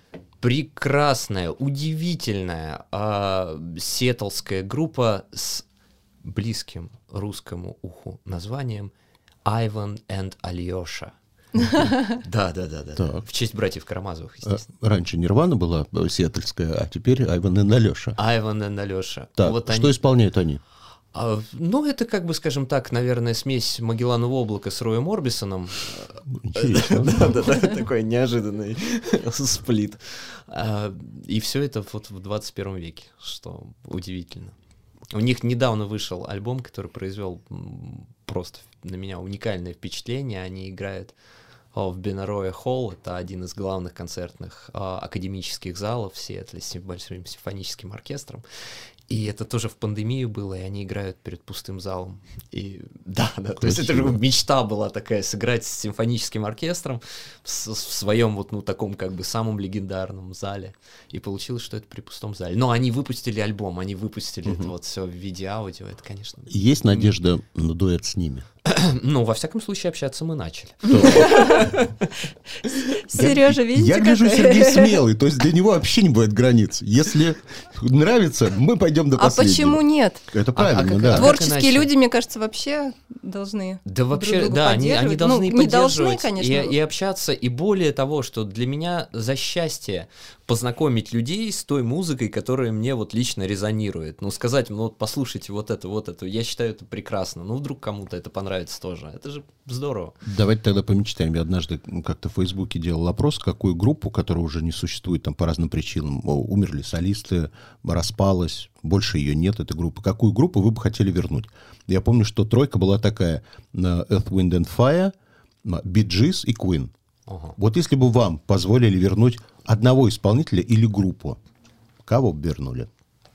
прекрасная, удивительная а, сиэтлская группа с близким русскому уху названием Айван and Алеша. Да, да, да, да. Так. В честь братьев Карамазовых, Э, естественно. Раньше Нирвана была э, сиэтльская, а теперь Айван и Алеша. Айван and Алеша. Так, что исполняют они? А, ну, это как бы, скажем так, наверное, смесь Магелланова облака с Роем Орбисоном. Интересно. Да-да-да, такой неожиданный сплит. А, И все это вот в 21 веке, что удивительно. У них недавно вышел альбом, который произвел м, просто на меня уникальное впечатление. Они играют о, в Бенароя Холл, это один из главных концертных а, академических залов в Сиэтле с большим симфоническим оркестром. И это тоже в пандемию было, и они играют перед пустым залом. И да, да, то есть это же Красиво. мечта была такая, сыграть с симфоническим оркестром с- в своем вот, ну, таком как бы самом легендарном зале. И получилось, что это при пустом зале. Но они выпустили альбом, они выпустили это вот все в виде аудио, это, конечно... Есть надежда на дуэт с ними? Ну, во всяком случае, общаться мы начали. Сережа, видите, Я вижу, какой? Сергей смелый, то есть для него вообще не будет границ. Если нравится, мы пойдем до А последнего. почему нет? Это А- а правильно, как- да. а Творческие иначе? люди, мне кажется, вообще должны. Да друг вообще, друга да, они, они поддерживать. Ну, должны не должны, поддерживать конечно. и, и общаться. И более того, что для меня за счастье познакомить людей с той музыкой, которая мне вот лично резонирует. Ну, сказать, ну вот послушайте вот это, вот это, я считаю это прекрасно. Ну, вдруг кому-то это понравится тоже. Это же здорово. Давайте тогда помечтаем. Я однажды м, как-то в Фейсбуке делал опрос, какую группу, которая уже не существует там по разным причинам, о, умерли солисты, распалась, больше ее нет, этой группы. Какую группу вы бы хотели вернуть? Я помню, что тройка была такая, э, Earth, Wind and Fire, м, Bee Gees и Queen. Ага. Вот если бы вам позволили вернуть одного исполнителя или группу, кого бы вернули?